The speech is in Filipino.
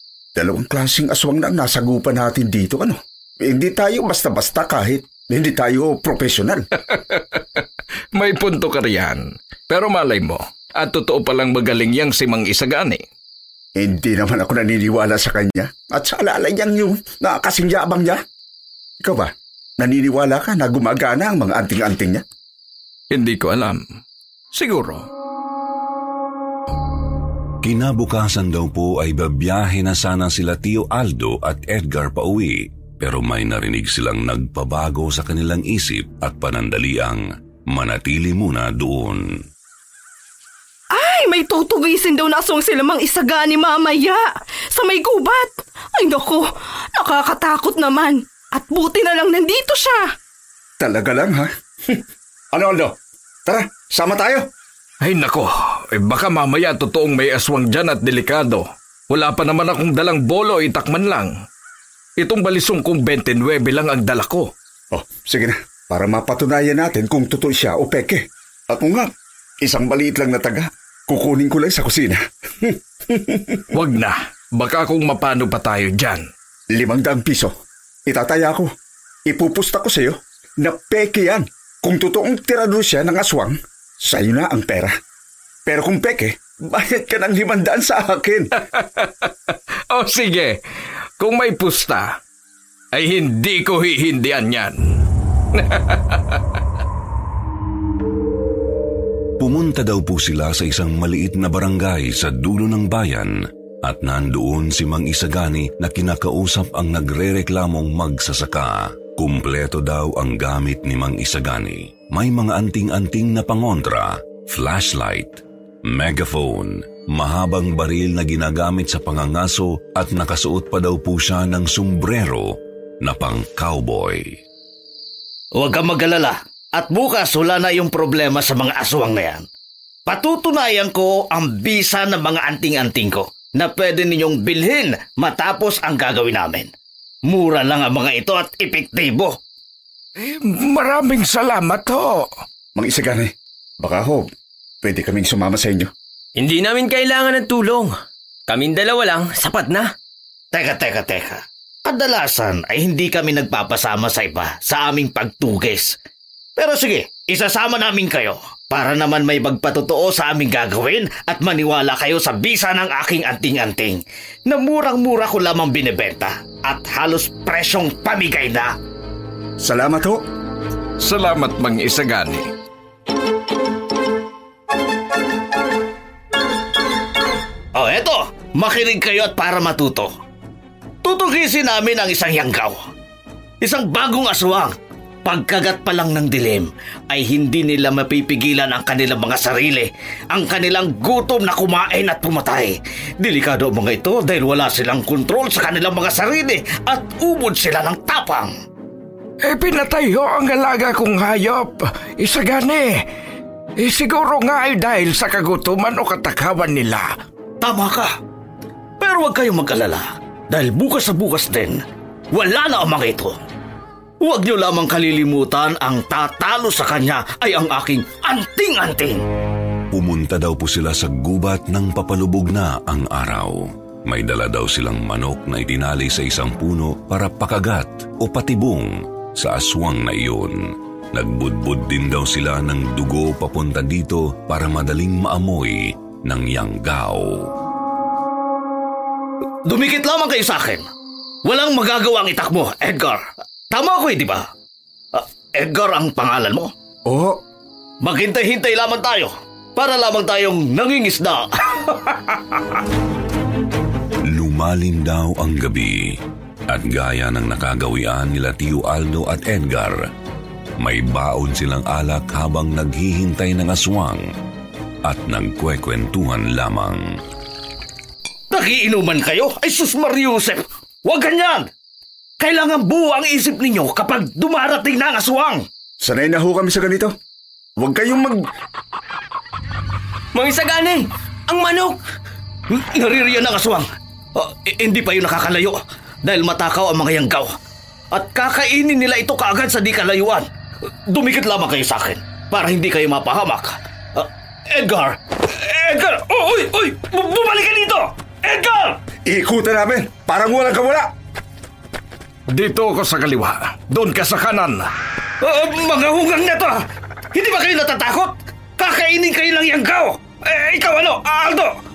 Dalawang klaseng aswang na ang nasagupan natin dito, ano? Hindi tayo basta-basta kahit hindi tayo profesional. May punto ka riyan. Pero malay mo, at totoo palang magaling yang si Mang Isagani. Hindi naman ako naniniwala sa kanya at sa alalay niyang yung nakakasing yabang niya. Ikaw ba? Naniniwala ka na gumagana ang mga anting-anting niya? Hindi ko alam. Siguro. Kinabukasan daw po ay babiyahe na sana sila Tio Aldo at Edgar pauwi pero may narinig silang nagpabago sa kanilang isip at panandaliang manatili muna doon. Ay, may tutugisin daw na aswang sila mang isaga ni mamaya sa may gubat. Ay nako, nakakatakot naman. At buti na lang nandito siya. Talaga lang ha? ano Aldo? Tara, sama tayo. Ay nako, eh baka mamaya totoong may aswang dyan at delikado. Wala pa naman akong dalang bolo, itakman lang. Itong balisong kong 29 lang ang dala ko. Oh, sige na. Para mapatunayan natin kung totoo siya o peke. At kung nga, isang maliit lang na taga. Kukunin ko lang sa kusina. Wag na. Baka kung mapano pa tayo dyan. Limang daang piso. Itataya ko. Ipupusta ko sa'yo na peke yan. Kung totoong tirado siya ng aswang, sa'yo na ang pera. Pero kung peke, bayad ka ng limandaan sa akin. o sige, kung may pusta, ay hindi ko hihindian yan. Pumunta daw po sila sa isang maliit na barangay sa dulo ng bayan at nandoon si Mang Isagani na kinakausap ang nagrereklamong magsasaka. Kumpleto daw ang gamit ni Mang Isagani. May mga anting-anting na pangontra, flashlight, megaphone, mahabang baril na ginagamit sa pangangaso at nakasuot pa daw po siya ng sombrero na pang-cowboy. Huwag kang magalala. At bukas wala na yung problema sa mga aswang na yan. Patutunayan ko ang bisa ng mga anting-anting ko na pwede ninyong bilhin matapos ang gagawin namin. Mura lang ang mga ito at epektibo. Eh, maraming salamat ho. Mang Isagani, baka ho, pwede kaming sumama sa inyo. Hindi namin kailangan ng tulong. Kaming dalawa lang, sapat na. Teka, teka, teka. Kadalasan ay hindi kami nagpapasama sa iba sa aming pagtugis. Pero sige, isasama namin kayo para naman may magpatotoo sa aming gagawin at maniwala kayo sa bisa ng aking anting-anting na murang-mura ko lamang binebenta at halos presyong pamigay na. Salamat ho. Salamat, Mang Isagani. Makinig kayo at para matuto. Tutugisin namin ang isang yanggaw. Isang bagong aswang Pagkagat pa lang ng dilim ay hindi nila mapipigilan ang kanilang mga sarili, ang kanilang gutom na kumain at pumatay. Delikado ang mga ito dahil wala silang kontrol sa kanilang mga sarili at ubod sila ng tapang. Eh pinatay ho ang alaga kong hayop. Isa gani. Eh siguro nga ay dahil sa kagutuman o katakawan nila. Tama ka. Pero huwag kayong mag-alala dahil bukas sa bukas din, wala na ang mga ito. Huwag niyo lamang kalilimutan ang tatalo sa kanya ay ang aking anting-anting. Pumunta daw po sila sa gubat ng papalubog na ang araw. May dala daw silang manok na itinali sa isang puno para pakagat o patibong sa aswang na iyon. Nagbudbud din daw sila ng dugo papunta dito para madaling maamoy ng yanggaw. Dumikit lamang kayo sa akin. Walang magagawa ang itak mo, Edgar. Tama ko eh, di ba? Uh, Edgar ang pangalan mo? Oo. Maghintay-hintay lamang tayo para lamang tayong nangingisda. Lumalim daw ang gabi at gaya ng nakagawian nila Tio Aldo at Edgar, may baon silang alak habang naghihintay ng aswang. at nagkwekwentuhan lamang. Nakiinuman kayo? Ay sus Mariusep! Huwag ganyan! Kailangan buo ang isip ninyo kapag dumarating na ang aswang! Sanay na ho kami sa ganito. Huwag kayong mag... Mga isagani! Ang manok! N- Naririyan ang aswang. Eh, hindi pa yun nakakalayo dahil matakaw ang mga yanggaw. At kakainin nila ito kaagad sa di kalayuan. Dumikit lamang kayo sa akin para hindi kayo mapahamak. Ah, Edgar! Edgar! Uy! Uy! Bu- Bumalik ka dito! Edgar! Ikutan namin. Parang walang kawala. Dito ako sa kaliwa. Doon ka sa kanan. Ah, mga hungang na to! ah. Hindi ba kayo natatakot? Kakainin kayo ng yanggaw! Eh, ikaw ano, Aldo?